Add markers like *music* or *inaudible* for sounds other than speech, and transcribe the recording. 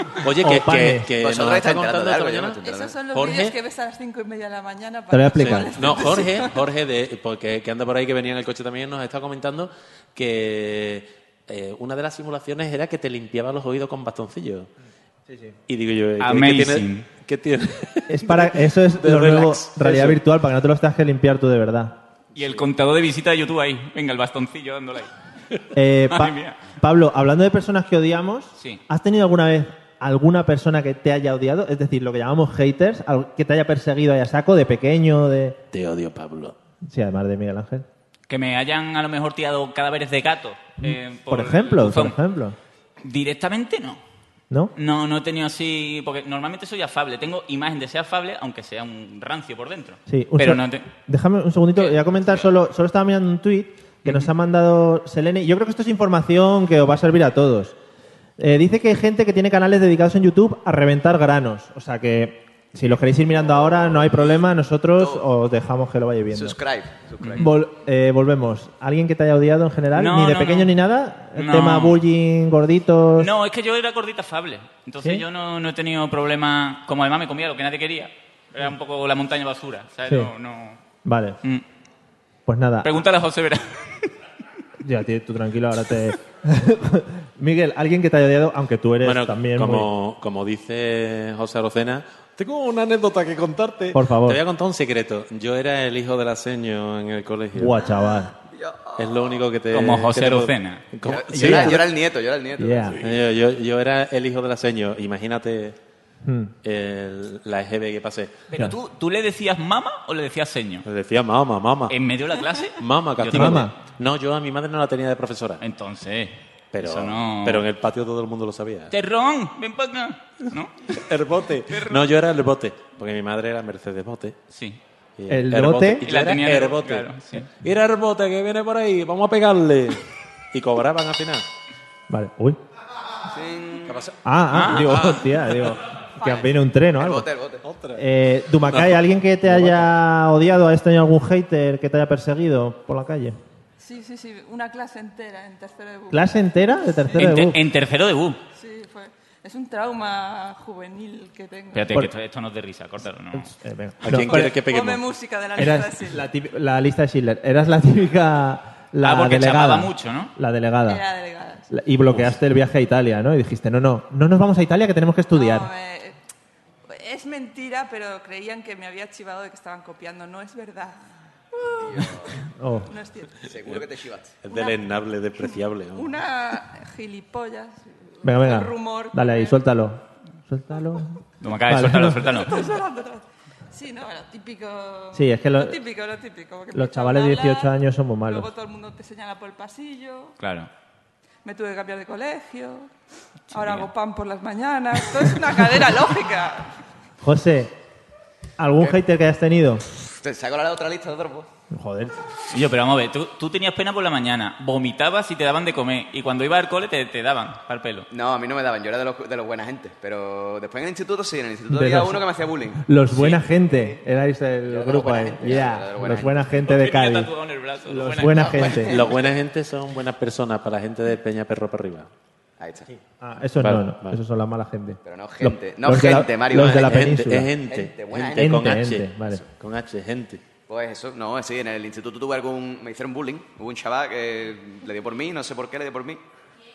Oye, O que, que, panes. que Pues nos Vosotros estáis está enterando contando de esta algo, yo no mañana. estoy enterando de Esos nada. son los Jorge. vídeos que ves a las cinco y media de la mañana. Te lo voy a para- explicar. Sí. No, Jorge, Jorge, de, porque que anda por ahí, que venía en el coche también, nos está comentando que eh, una de las simulaciones era que te limpiaba los oídos con bastoncillos. Y digo yo, eh, ¿qué- ¿qué tiene? Amazing. ¿Qué tiene? *laughs* Es para, eso es De lo relax, nuevo, realidad eso. virtual, para que no te los tengas que limpiar tú de verdad. Y el contador de visitas de YouTube ahí. Venga, el bastoncillo dándole ahí. Eh, Pa- Madre mía. Pablo, hablando de personas que odiamos, Sí. ¿has tenido alguna vez alguna persona que te haya odiado? Es decir, lo que llamamos haters, al- que te haya perseguido ahí a saco, de pequeño, de... Te odio, Pablo. Sí, además de Miguel Ángel. Que me hayan a lo mejor tirado cadáveres de gato. eh, Por, el ejemplo, por buzón. ejemplo. Directamente no. ¿No? No, no he tenido así, porque normalmente soy afable, tengo imagen de ser afable, aunque sea un rancio por dentro. Sí, un pero seg- no te... Déjame un segundito, voy a comentar solo, solo estaba mirando un tuit que nos ha mandado Selene. y Yo creo que esto es información que os va a servir a todos. Eh, dice que hay gente que tiene canales dedicados en YouTube a reventar granos. O sea que Si los queréis ir mirando ahora, no hay problema. Nosotros os dejamos que lo vaya viendo. Subscribe, subscribe. Vol- eh, volvemos. ¿Alguien que te haya odiado en general? No, ni de no, pequeño no. ni nada. El No. tema bullying, gorditos. No, es que yo era gordita afable. Entonces ¿Sí? yo no, no he tenido problemas. Como además me comía lo que nadie quería. Era un poco la montaña basura. ¿sabes? Sí. No, no- Vale, Mm. pues nada. Pregúntale a José *laughs* Vera. Ya, tío, tú tranquilo, ahora te. *laughs* Miguel, alguien que te haya odiado, aunque tú eres Bueno, también. muy- como, como dice José Arocena, tengo una anécdota que contarte. Por favor. Te voy a contar un secreto. Yo era el hijo de la seño en el colegio. Guau, chaval. Es lo único que te... Como José que te puedo- Arocena. Como- Yo, Sí, era, yo era el nieto, yo era el nieto. Yeah. Yo, yo- yo era el hijo de la seño. Imagínate Hmm. el- la EGB que pasé. Pero tú, ¿tú le decías mama o le decías seño? Le decía, mamá, mamá. ¿En medio de *laughs* la clase? Mamá, Yo castígame. también. Mamá. No, yo a mi madre no la tenía de profesora. Entonces. Pero, eso no. pero en el patio todo el mundo lo sabía. Terrón, ven para acá. ¿No? *laughs* El bote. No, yo era el bote. Porque mi madre era Mercedes Bote. Sí. Y ¿El era bote? Y Y yo la era tenía de- el bote. claro, sí. Era el bote que viene por ahí, vamos a pegarle. Y cobraban al final. Vale, uy. Sin- Ah, ah, digo, hostia, *laughs* digo. Que viene un tren o El algo. bote, el bote. Eh, Dumacay, ¿alguien que te haya odiado? ¿Has tenido algún hater que te haya perseguido por la calle? Sí, sí, sí, una clase entera en tercero de BUP. ¿Clase entera de tercero En, de te- BUP? en tercero de bu. Sí, fue. Es un trauma juvenil que tengo. Espérate, Por- que esto, esto no es de risa, córtalo. No. Eh, venga. ¿A No, pero quién quieres que Ponme peguemos? música de la lista Eras de Silvia. la, típ- la lista de Schiller. Eras la típica... La Ah, porque delegada. chapaba mucho, ¿no? La delegada. Era delegada. La- Y bloqueaste el viaje a Italia, ¿no? Y dijiste, no, no, no nos vamos a Italia que tenemos que estudiar. No, eh, es mentira, pero creían que me había chivado de que estaban copiando. No es verdad. Oh. No es cierto. Seguro que te chivaste. Es delenable, despreciable. ¿no? Una gilipollas. Venga, venga. un rumor. Dale ahí, que- suéltalo. Suéltalo. No, acá, Vale. suéltalo, suéltalo. *laughs* Estoy llorando otra vez. Sí, no, lo típico. Sí, es que lo- típico, lo típico. porque los empezaban chavales a de hablar, 18 años son muy malos. Luego todo el mundo te señala por el pasillo. Claro. Me tuve que cambiar de colegio. Ahora hago pan por las mañanas. Todo es una cadena *laughs* lógica. José, ¿algún hater que hayas tenido? Te saco la otra lista de otro, pues. Joder. Y Yo, pero vamos a ver, tú, tú tenías pena por la mañana, vomitabas y te daban de comer, y cuando ibas al cole te, te daban para el pelo. No, a mí no me daban, yo era de los, de los buena gente. Pero después en el instituto sí, en el instituto De había los- uno que me hacía bullying. Los buena gente. Erais Yo el era grupo buena ahí. gente, Ya, yo era de buena los buena gente de Tenía Cádiz. tatuado en el brazo, lo Los buena- buena gente. Los buenas gentes son buenas personas para la gente de Peña Perro para arriba. Ahí está. Ah, esos Vale, no, no. vale. Esos son la mala gente. Pero no Los- gente, no los de la- gente, Mario. Los de la Gente, Gente, península. es gente. Gente, buena Gente con gente. H. Gente, vale. Con H, gente. Pues eso, no, sí, en el instituto tuve algún. Me hicieron bullying. Hubo un chaval que le dio por mí, no sé por qué le dio por mí.